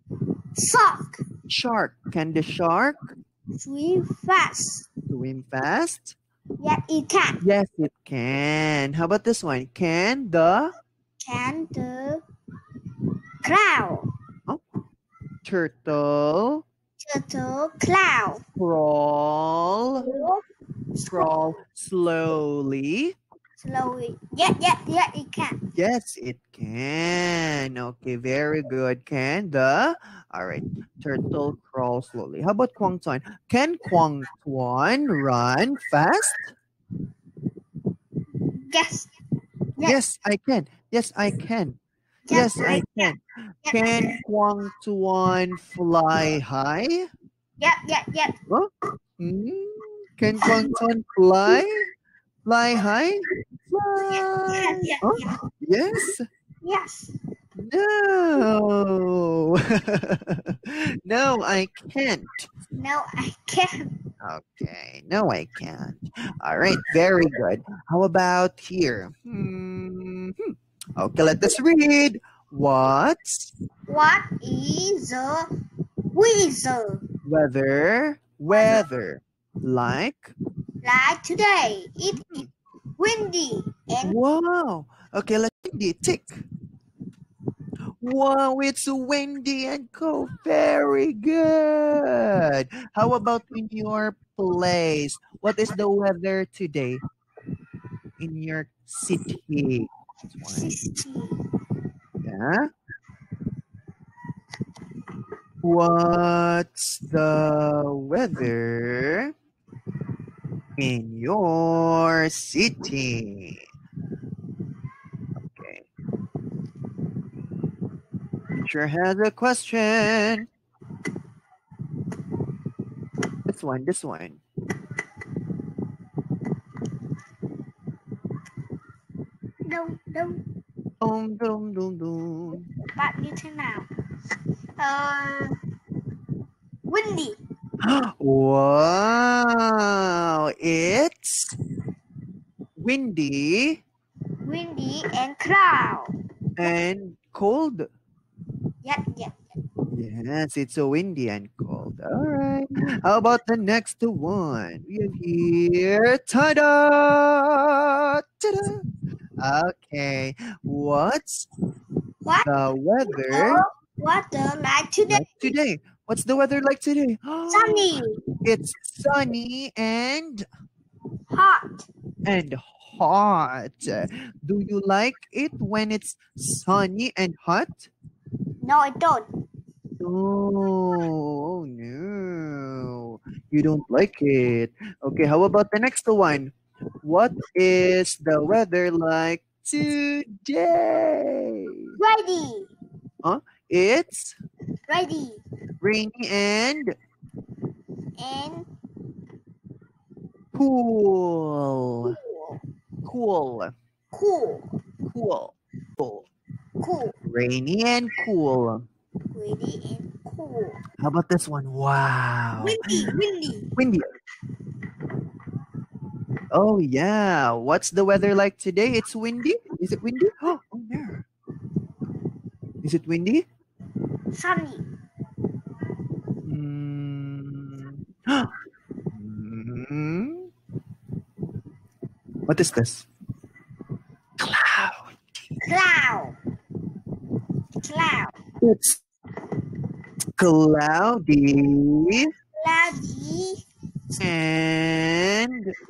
Sock shark can the shark swim fast. swim fast? Yeah, it can. Yes, it can. How about this one? Can the Can the cloud turtle turtle cloud crawl crawl slowly? slowly? Yeah, yeah, yeah, it can. Yes, it can. Okay, very good. Can the all right turtle crawl slowly? How about Quang Tuan? Can Quang Tuan run fast? Yes. Yes, I can. Yes, I can. Yes, I can. Can Quang Tuan fly high? Yep, yep, yep. yeah. Hmm? Can Quang Tuan fly? Fly high? Fly. yeah, Huh? yeah. Yes. Yes. No. no, I can't. No, I can't. Okay. No, I can't. All right. Very good. How about here? Hmm. Okay, let us read. What's What is a weasel weather? Weather like? like today? It is windy and Wow. Okay, let's windy. Tick. Wow, it's windy and cold. Very good. How about in your place? What is the weather today in your city? Yeah. What's the weather in your city? Okay. Teacher has a question. This one, this one. Dum, dum, dum, dum. bạn như thế nào ờ windy Wow, it's windy windy and cloud and cold. Yep, yeah Yes, it's so windy and cold. All right. How about the next one? We have here. Ta-da! Ta-da! Okay. What's what the weather what the like today like today? What's the weather like today? sunny It's sunny and hot and hot. Do you like it when it's sunny and hot? no I don't Oh, no. You don't like it. Okay, how about the next one? What is the weather like today? ready Huh? It's ready rainy and and Cool. Cool. Cool. Cool. Cool. Cool. Rainy and cool. Windy and cool. How about this one? Wow. Windy. Windy. Windy. Oh yeah. What's the weather like today? It's windy. Is it windy? Oh, there. Is it windy? Sunny. Mm. Mm. What is this? Cloud. Cloud. Cloud. It's cloudy Cloudy and and